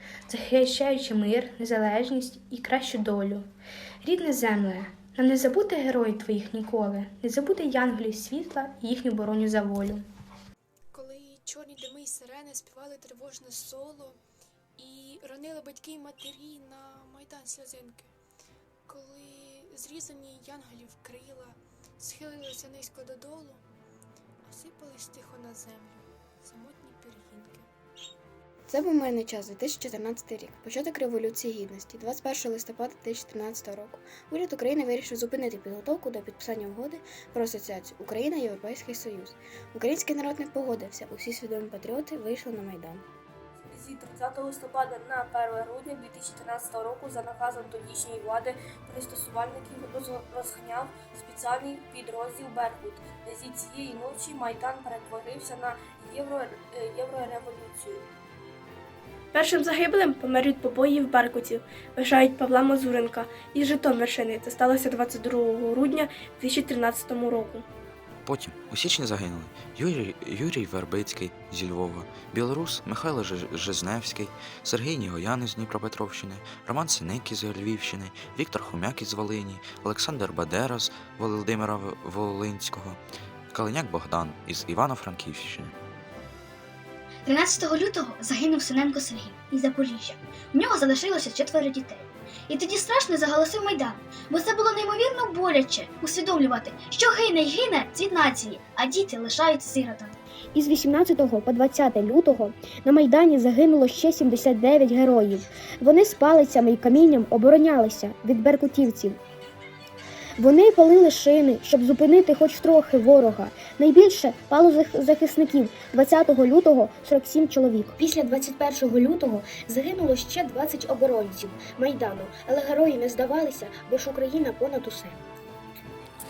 захищаючи мир, незалежність і кращу долю. Рідне земле, нам не забути героїв твоїх ніколи, не забути янголів світла і їхню бороню за волю. Коли чорні дими й сирени співали тривожне соло і ронили батьки й матері на майдан сльозинки, коли зрізані янголів крила схилилися низько додолу, осипались тихо на землю самотні пір'їнки. Це був мирний час 2014 рік, початок Революції Гідності, 21 листопада 2014 року. Уряд України вирішив зупинити підготовку до підписання угоди про асоціацію Україна Європейський Союз. Український народ не погодився. Усі свідомі патріоти вийшли на майдан. Зі 30 листопада на 1 грудня 2013 року за наказом тодішньої влади пристосувальників роз- розганяв спеціальний підрозділ Беркут. Зі цієї ночі Майдан перетворився на євро, е, єврореволюцію. Першим загиблим помер від побоїв Беркутів, вважають Павла Мазуренка із Житомирщини. Це сталося 22 грудня 2013 року. Потім у січні загинули Юрій, Юрій Вербицький зі Львова, білорус Михайло Жи- Жизневський, Сергій Нігоян із Дніпропетровщини, Роман Синик із Львівщини, Віктор Хомяк із Волині, Олександр Бадера з Володимира Волинського, Калиняк Богдан із Івано-Франківщини. 13 лютого загинув Синенко Сергій із Запоріжжя. У нього залишилося четверо дітей. І тоді страшно заголосив Майдан, бо це було неймовірно боляче усвідомлювати, що гине й гине цвіт нації, а діти лишаються сиротами. Із 18 по 20 лютого на Майдані загинуло ще 79 героїв. Вони з палицями і камінням оборонялися від беркутівців. Вони палили шини, щоб зупинити хоч трохи ворога. Найбільше пало захисників 20 лютого 47 чоловік. Після 21 лютого загинуло ще 20 оборонців Майдану, але герої не здавалися, бо ж Україна понад усе.